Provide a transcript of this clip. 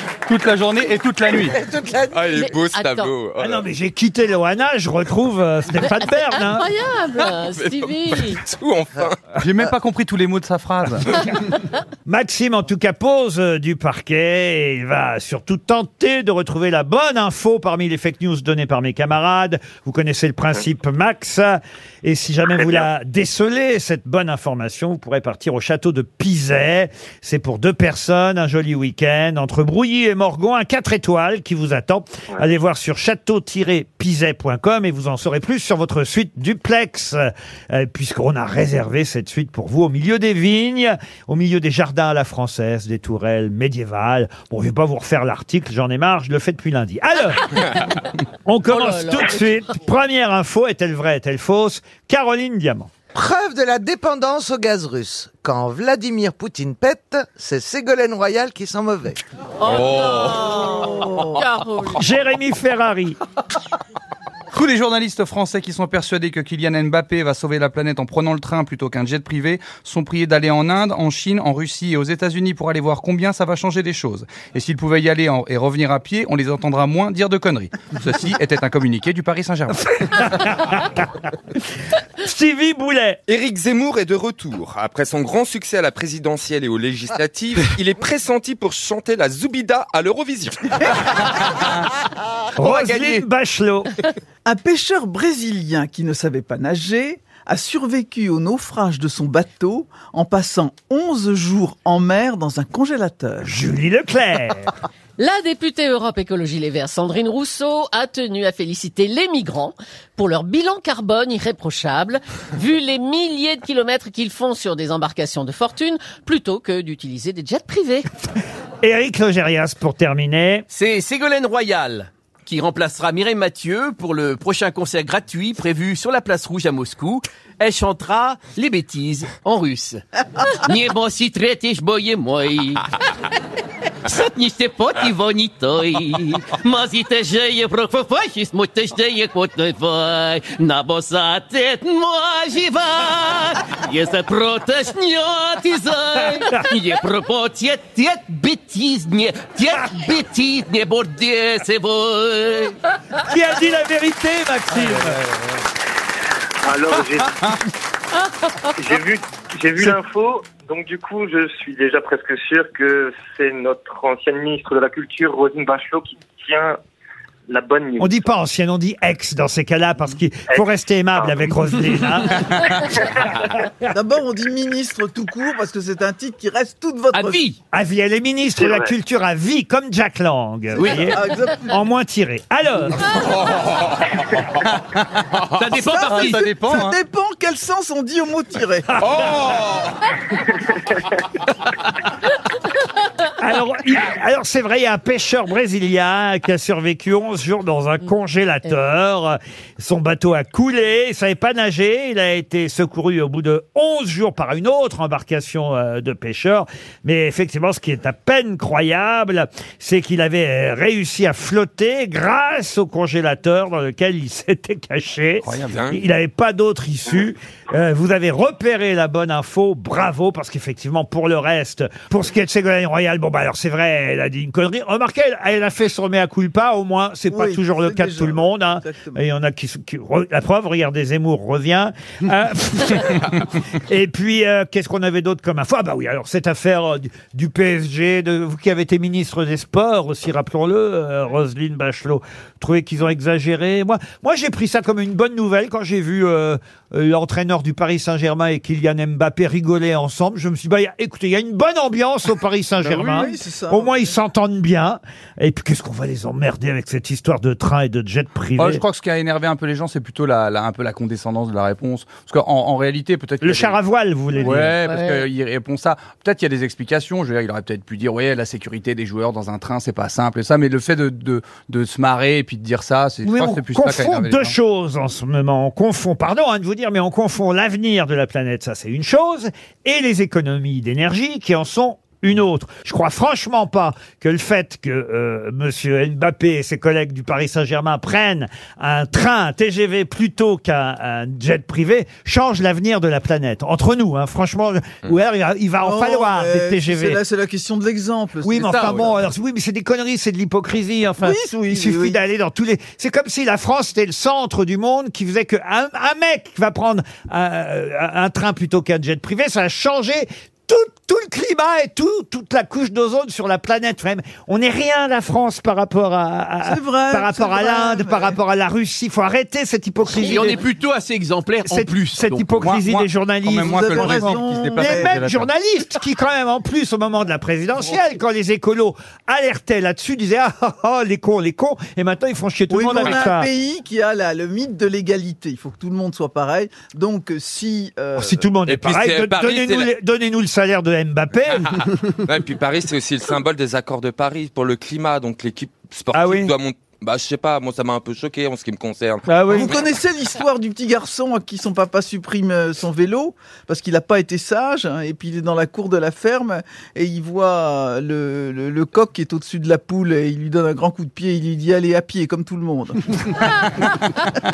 Toute la journée et toute la nuit. Ah, il est beau ce tableau. Oh Ah là non, mais j'ai quitté Loana, je retrouve euh, Stéphane Bern. C'est hein. incroyable, Stevie. J'ai même pas compris tous les mots de sa phrase. Maxime, en tout cas, pose euh, du parquet. et Il va surtout tenter de retrouver la bonne info parmi les fake news données par mes camarades. Vous connaissez le principe, Max. Et si jamais vous la décelez, cette bonne information, vous pourrez partir au château de Pizet. C'est pour deux personnes, un joli week-end entre Brouilly et Morgon, un 4 étoiles qui vous attend. Allez voir sur château-pizet.com et vous en saurez plus sur votre suite duplex, euh, puisqu'on a réservé cette suite pour vous au milieu des vignes, au milieu des jardins à la française, des tourelles médiévales. Bon, je vais pas vous refaire l'article, j'en ai marre, je le fais depuis lundi. Alors, on commence Oh là là. tout de suite. Première info, est-elle vraie, est-elle fausse Caroline Diamant. Preuve de la dépendance au gaz russe. Quand Vladimir Poutine pète, c'est Ségolène Royal qui sent mauvais. Oh Oh. Jérémy Ferrari. Tous les journalistes français qui sont persuadés que Kylian Mbappé va sauver la planète en prenant le train plutôt qu'un jet privé sont priés d'aller en Inde, en Chine, en Russie et aux États-Unis pour aller voir combien ça va changer les choses. Et s'ils pouvaient y aller en- et revenir à pied, on les entendra moins dire de conneries. Ceci était un communiqué du Paris Saint-Germain. Stevie Boulet. Éric Zemmour est de retour. Après son grand succès à la présidentielle et aux législatives, Ah. il est pressenti pour chanter la Zoubida à l'Eurovision. On va gagner. Roselyne Bachelot. Un pêcheur brésilien qui ne savait pas nager a survécu au naufrage de son bateau en passant 11 jours en mer dans un congélateur. Julie Leclerc La députée Europe Écologie Les Verts, Sandrine Rousseau, a tenu à féliciter les migrants pour leur bilan carbone irréprochable, vu les milliers de kilomètres qu'ils font sur des embarcations de fortune, plutôt que d'utiliser des jets privés. Éric Logérias pour terminer. C'est Ségolène Royal qui remplacera Mireille Mathieu pour le prochain concert gratuit prévu sur la place rouge à Moscou. Elle chantera les bêtises en russe. Не боси третиш бое мой. Сотниште пот его не той. Мазите же е проквафаши, смутте же е котной вой. На боса тет мажива. Если протошнет и зай. Не пропотет тет бетиз не, тет бетиз не борде севой. Qui a dit la vérité, Maxime Alors, j'ai j'ai vu, j'ai vu l'info, donc du coup, je suis déjà presque sûr que c'est notre ancienne ministre de la Culture, Rosine Bachelot, qui tient la bonne news. On dit pas ancienne, on dit ex dans ces cas-là parce qu'il faut rester aimable avec Roselyne. hein. D'abord, on dit ministre tout court parce que c'est un titre qui reste toute votre vie. À vie, elle est ministre de la vrai. culture à vie, comme Jack Lang. vous Oui. voyez. Ah, exactement. en moins tiré. Alors, Ça dépend parti. Ça dépend, hein. quel sens on dit au mot tiré. Oh. alors, il- alors c'est vrai, il y a un pêcheur brésilien qui a survécu 11 jours dans un congélateur. Son bateau a coulé, il savait pas nager. Il a été secouru au bout de 11 jours par une autre embarcation euh, de pêcheurs. Mais effectivement, ce qui est à peine croyable, c'est qu'il avait euh, réussi à flotter grâce au congélateur dans lequel il s'était caché. Il n'avait pas d'autre issue. Euh, vous avez repéré la bonne info, bravo, parce qu'effectivement, pour le reste, pour ce qui est de Ségolène Royal, bon, bah alors c'est vrai, elle a dit une connerie. Remarquez, elle, elle a fait son mea culpa, au moins, c'est pas Oui, toujours le c'est cas de déjà- tout le monde. hein. Exactement. Et il y en a qui, qui- re- la preuve, regardez, Zemmour revient. Euh, et puis, euh, qu'est-ce qu'on avait d'autre comme info Ah bah oui, alors cette affaire euh, du, du PSG, de, vous qui avez été ministre des Sports aussi, rappelons-le, euh, Roselyne Bachelot, vous trouvez qu'ils ont exagéré. Moi, moi j'ai pris ça comme une bonne nouvelle quand j'ai vu euh, euh, l'entraîneur du Paris Saint-Germain et Kylian Mbappé rigoler ensemble. Je me suis dit, bah, y a- écoutez, il y a une bonne ambiance au Paris Saint-Germain. oui, c'est ça. Au moins, ils s'entendent bien. Et puis, qu'est-ce qu'on va les emmerder avec cette histoire de train et de jet privé Oh, je crois que ce qui a énervé un peu les gens, c'est plutôt la, la- un peu la condescendance de la réponse. Parce qu'en en réalité, peut-être. Le char à voile, vous voulez dire. Ouais, parce Ouais. qu'il répond ça. Peut-être il y a des explications. Je veux dire, il aurait peut-être pu dire, ouais, la sécurité des joueurs dans un train, c'est pas simple et ça. Mais le fait de, de, de se marrer et puis de dire ça, c'est je Oui, crois que on c'est plus hein, ça qui a confond énervé les deux gens. choses en ce moment. On confond, pardon hein, de vous dire, mais on confond l'avenir de la planète, ça c'est une chose, et les économies d'énergie qui en sont une autre. Je crois franchement pas que le fait que euh, Monsieur Mbappé et ses collègues du Paris Saint-Germain prennent un train, un TGV plutôt qu'un un jet privé change l'avenir de la planète. Entre nous, hein, franchement, Hmm. ou alors il va, il va en Non, falloir mais des Oh, TGV. c'est la- C'est la, question de l'exemple. Oui, c'est mais ça, enfin oui. bon, alors, oui, mais c'est des conneries, c'est de l'hypocrisie. Enfin, Oui, oui, il suffit oui. d'aller dans tous les. C'est comme si la France était le centre du monde qui faisait que un, un mec va prendre un, un train plutôt qu'un jet privé, ça a changé. Tout, tout le climat et tout, toute la couche d'ozone sur la planète. Enfin, on n'est rien, la France, par rapport à, à- à- C'est vrai, par c'est rapport à vrai, l'Inde, par rapport à la Russie. Il faut arrêter cette hypocrisie. Et on des- est plutôt assez exemplaire en cette, plus. cette donc. Moins- hypocrisie moins- des journalistes. quand même moins Vous que avez le reste raison. qui se déplace Les de mêmes la journalistes qui, quand même, en plus, au moment de la présidentielle, quand les écolos alertaient là-dessus, disaient ah, ah, ah, les cons, les cons, et maintenant ils font chier tout Oui, le monde mais on avec a ça. un pays qui a la- le mythe de l'égalité. Il faut que tout le monde soit pareil. Donc, euh, si. euh, Oh, Si tout le monde Et est puis pareil, c'est don- Paris, donnez-nous c'est la- les- donnez-nous le salaire de Mbappé. Ouais, et puis Paris, c'est aussi le symbole des accords de Paris pour le climat. Donc l'équipe sportive Ah doit monter. Bah, je sais pas, moi ça m'a un peu choqué en ce qui me concerne. Ah Vous connaissez l'histoire du petit garçon à qui son papa supprime euh, son vélo parce qu'il n'a pas été sage hein, et puis il est dans la cour de la ferme et il voit euh, le, le- le coq qui est au-dessus de la poule et il lui donne un grand coup de pied, il lui dit allez à pied comme tout le monde.